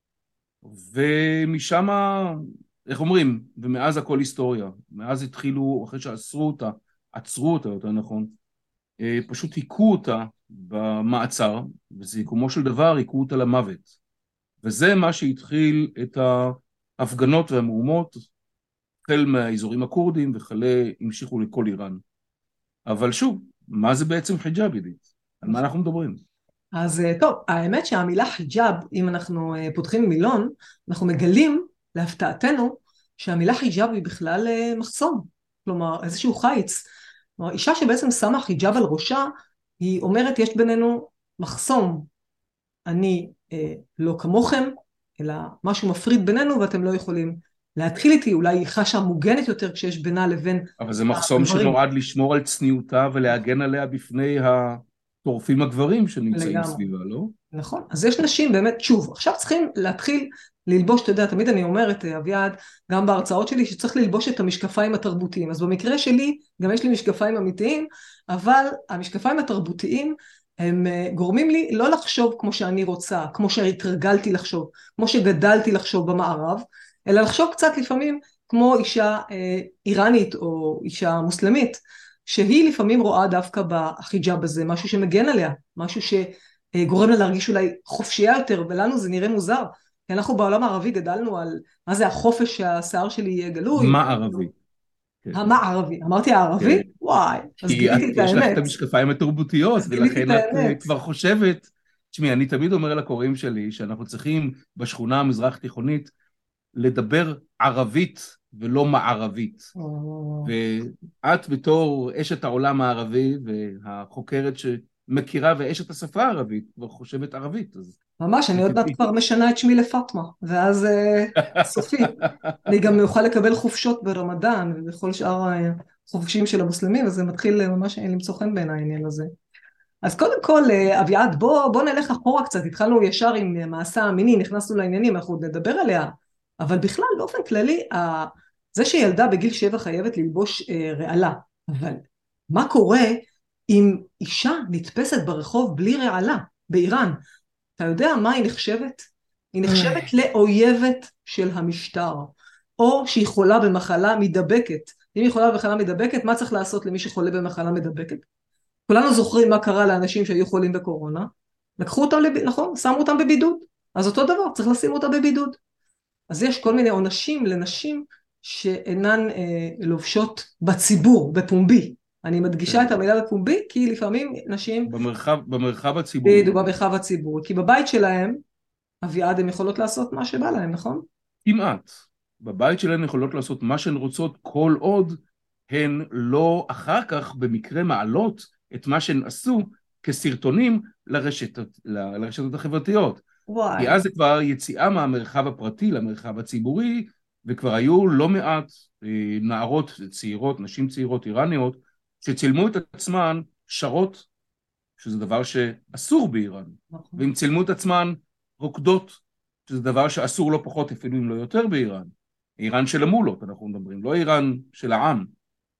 ומשם, איך אומרים, ומאז הכל היסטוריה. מאז התחילו, אחרי שעצרו אותה, עצרו אותה יותר נכון, אה, פשוט היכו אותה במעצר, ובסיכומו של דבר היכו אותה למוות. וזה מה שהתחיל את ההפגנות והמהומות, החל מהאזורים הכורדים וכלה המשיכו לכל איראן. אבל שוב, מה זה בעצם חיג'אב ידית? על מה אנחנו מדברים? אז אה, טוב, האמת שהמילה חיג'אב, אם אנחנו אה, פותחים מילון, אנחנו מגלים, להפתעתנו, שהמילה חיג'אב היא בכלל אה, מחסום, כלומר איזשהו חיץ. כלומר, אישה שבעצם שמה חיג'אב על ראשה, היא אומרת יש בינינו מחסום. אני אה, לא כמוכם, אלא משהו מפריד בינינו ואתם לא יכולים להתחיל איתי, אולי היא חשה מוגנת יותר כשיש בינה לבין... אבל זה מחסום הדברים. שנועד לשמור על צניעותה ולהגן עליה בפני הטורפים הגברים שנמצאים לגמרי. סביבה, לא? נכון. אז יש נשים באמת, שוב, עכשיו צריכים להתחיל ללבוש, אתה יודע, תמיד אני אומרת, אה, אביעד, גם בהרצאות שלי, שצריך ללבוש את המשקפיים התרבותיים. אז במקרה שלי, גם יש לי משקפיים אמיתיים, אבל המשקפיים התרבותיים הם אה, גורמים לי לא לחשוב כמו שאני רוצה, כמו שהתרגלתי לחשוב, כמו שגדלתי לחשוב במערב, אלא לחשוב קצת לפעמים כמו אישה אה, איראנית או אישה מוסלמית, שהיא לפעמים רואה דווקא בחיג'אב הזה משהו שמגן עליה, משהו שגורם לה להרגיש אולי חופשייה יותר, ולנו זה נראה מוזר, כי אנחנו בעולם הערבי גדלנו על מה זה החופש שהשיער שלי יהיה גלוי. מה ערבי? כן. המערבי, אמרתי הערבי? כן. וואי, אז גיליתי את האמת. יש לך את המשקפיים התרבותיות, ולכן את אה, כבר חושבת, תשמעי, אני תמיד אומר לקוראים שלי שאנחנו צריכים בשכונה המזרח תיכונית לדבר ערבית ולא מערבית. ואת בתור אשת העולם הערבי והחוקרת שמכירה ואשת השפה הערבית כבר חושבת ערבית, אז ממש, אני עוד מעט כבר משנה את שמי לפטמה, ואז אה, סופי. אני גם אוכל לקבל חופשות ברמדאן ובכל שאר החופשים של המוסלמים, וזה מתחיל ממש למצוא חן בעיניי העניין הזה. אז קודם כל, אה, אביעד, בוא, בוא נלך אחורה קצת, התחלנו ישר עם מעשה המיני, נכנסנו לעניינים, אנחנו עוד נדבר עליה, אבל בכלל, באופן כללי, זה שילדה בגיל שבע חייבת ללבוש אה, רעלה, אבל מה קורה אם אישה נתפסת ברחוב בלי רעלה באיראן? אתה יודע מה היא נחשבת? היא נחשבת לאויבת של המשטר, או שהיא חולה במחלה מידבקת. אם היא חולה במחלה מידבקת, מה צריך לעשות למי שחולה במחלה מידבקת? כולנו זוכרים מה קרה לאנשים שהיו חולים בקורונה, לקחו אותם, לב... נכון? שמו אותם בבידוד. אז אותו דבר, צריך לשים אותם בבידוד. אז יש כל מיני עונשים לנשים שאינן אה, לובשות בציבור, בפומבי. אני מדגישה את המילה בפומבי, כי לפעמים נשים... במרחב, במרחב הציבורי. בדיוק, במרחב הציבורי. כי בבית שלהם, אביעד, הן יכולות לעשות מה שבא להם, נכון? כמעט. בבית שלהן יכולות לעשות מה שהן רוצות כל עוד הן לא אחר כך במקרה מעלות את מה שהן עשו כסרטונים לרשתות, לרשתות החברתיות. וואי. כי אז זה כבר יציאה מהמרחב הפרטי למרחב הציבורי, וכבר היו לא מעט אה, נערות צעירות, נשים צעירות איראניות, שצילמו את עצמן שרות, שזה דבר שאסור באיראן, נכון. והם צילמו את עצמן רוקדות, שזה דבר שאסור לא פחות אפילו אם לא יותר באיראן. איראן של המולות אנחנו מדברים, לא איראן של העם.